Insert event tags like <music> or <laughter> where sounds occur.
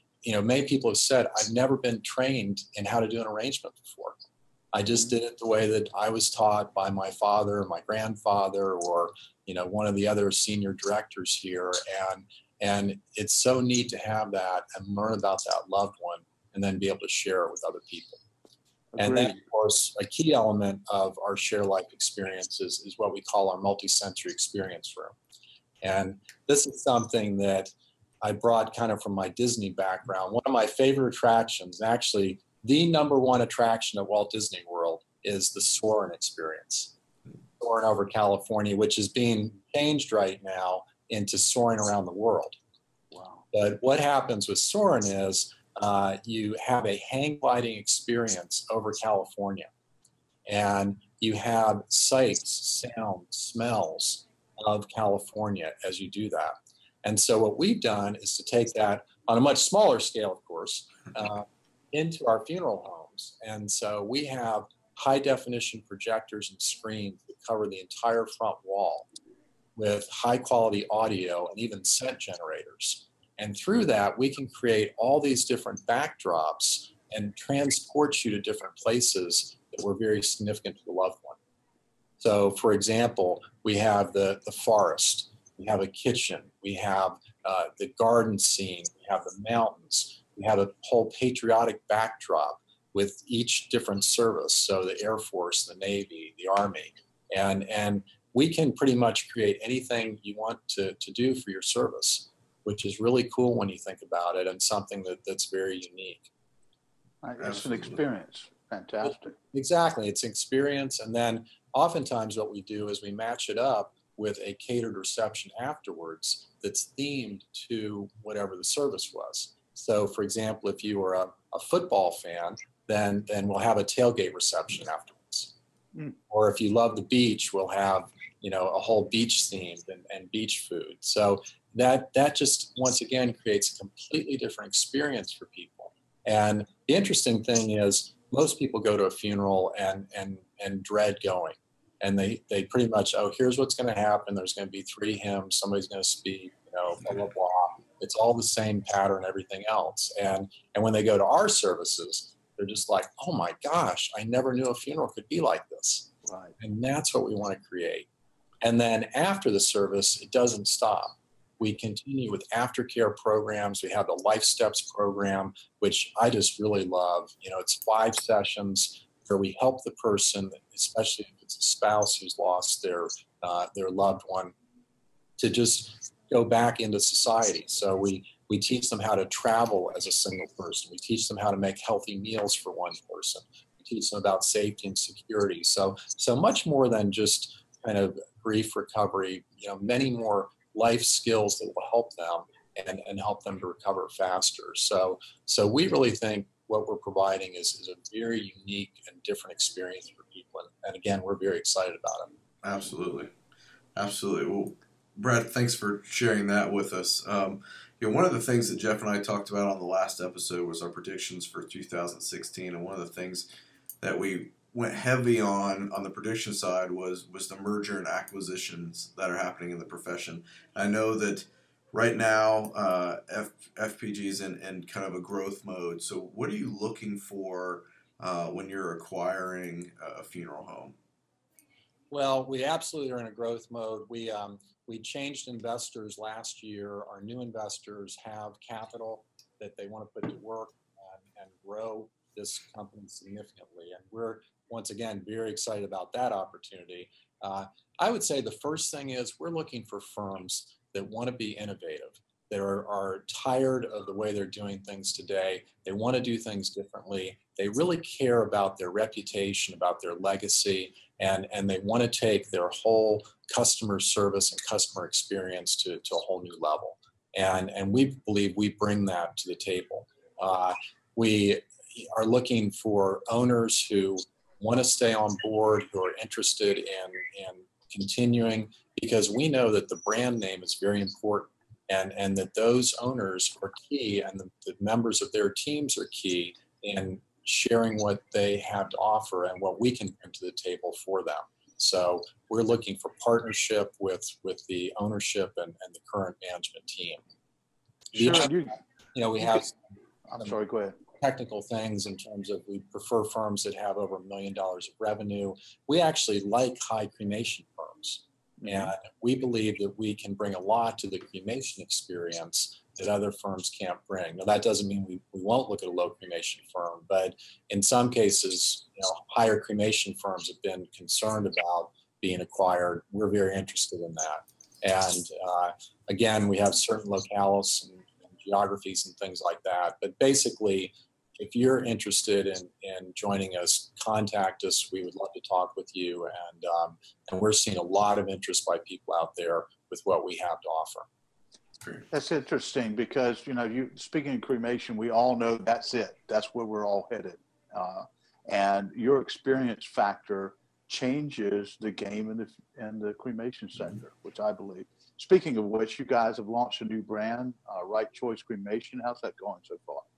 You know, many people have said, I've never been trained in how to do an arrangement before. I just did it the way that I was taught by my father, my grandfather, or you know one of the other senior directors here. And and it's so neat to have that and learn about that loved one and then be able to share it with other people. And then of course a key element of our share life experiences is what we call our multi-sensory experience room. And this is something that i brought kind of from my disney background. One of my favorite attractions actually the number one attraction at walt disney world is the soarin' experience soaring over California, which is being changed right now into soaring around the world. Wow. But what happens with soaring is uh, you have a hang gliding experience over California, and you have sights, sounds, smells of California as you do that. And so what we've done is to take that on a much smaller scale, of course, <laughs> uh, into our funeral homes. And so we have high definition projectors and screens that cover the entire front wall with high quality audio and even scent generators. And through that, we can create all these different backdrops and transport you to different places that were very significant to the loved one. So, for example, we have the, the forest, we have a kitchen, we have uh, the garden scene, we have the mountains, we have a whole patriotic backdrop with each different service. So the Air Force, the Navy, the Army, and and we can pretty much create anything you want to, to do for your service, which is really cool when you think about it and something that, that's very unique. Right, It's an experience. Fantastic. Exactly. It's experience. And then oftentimes what we do is we match it up with a catered reception afterwards that's themed to whatever the service was. So, for example, if you were a, a football fan, then then we'll have a tailgate reception afterwards. Mm. Or if you love the beach, we'll have you know a whole beach themed and, and beach food. So that that just once again creates a completely different experience for people. And the interesting thing is most people go to a funeral and and and dread going and they they pretty much oh here's what's going to happen there's going to be three hymns somebody's going to speak you know blah blah blah it's all the same pattern everything else. And and when they go to our services they're just like oh my gosh i never knew a funeral could be like this. Right. and that's what we want to create. And then after the service it doesn't stop. We continue with aftercare programs. We have the life steps program which i just really love. You know it's five sessions where we help the person especially if it's a spouse who's lost their uh, their loved one to just go back into society so we we teach them how to travel as a single person we teach them how to make healthy meals for one person we teach them about safety and security so so much more than just kind of grief recovery you know many more life skills that will help them and, and help them to recover faster. So, so we really think what we're providing is, is a very unique and different experience for people. And, and again, we're very excited about it. Absolutely, absolutely. Well, Brett, thanks for sharing that with us. Um, you know, one of the things that Jeff and I talked about on the last episode was our predictions for 2016, and one of the things that we went heavy on on the prediction side was was the merger and acquisitions that are happening in the profession. I know that right now uh, F, FPG is in, in kind of a growth mode. So, what are you looking for uh, when you're acquiring a funeral home? Well, we absolutely are in a growth mode. We um, we changed investors last year. Our new investors have capital that they want to put to work and, and grow this company significantly, and we're once again very excited about that opportunity. Uh, I would say the first thing is we're looking for firms that want to be innovative, that are, are tired of the way they're doing things today. They want to do things differently. They really care about their reputation, about their legacy, and, and they want to take their whole customer service and customer experience to, to a whole new level. And, and we believe we bring that to the table. Uh, we are looking for owners who want to stay on board, who are interested in, in continuing, because we know that the brand name is very important and, and that those owners are key and the, the members of their teams are key in sharing what they have to offer and what we can bring to the table for them. So we're looking for partnership with with the ownership and, and the current management team. Sure. Each- You, you know, we have I'm sorry. Go ahead. technical things in terms of we prefer firms that have over a million dollars of revenue. We actually like high cremation firms. And we believe that we can bring a lot to the cremation experience that other firms can't bring. Now, that doesn't mean we, we won't look at a low cremation firm, but in some cases, you know, higher cremation firms have been concerned about being acquired. We're very interested in that. And uh, again, we have certain locales and, and geographies and things like that. But basically, if you're interested in, in joining us, contact us. We would love to talk with you. And, um, and we're seeing a lot of interest by people out there with what we have to offer. That's interesting because you know, you speaking of cremation, we all know that's it. That's where we're all headed, uh, and your experience factor changes the game in the in the cremation sector, which I believe. Speaking of which, you guys have launched a new brand, uh, Right Choice Cremation. How's that going so far?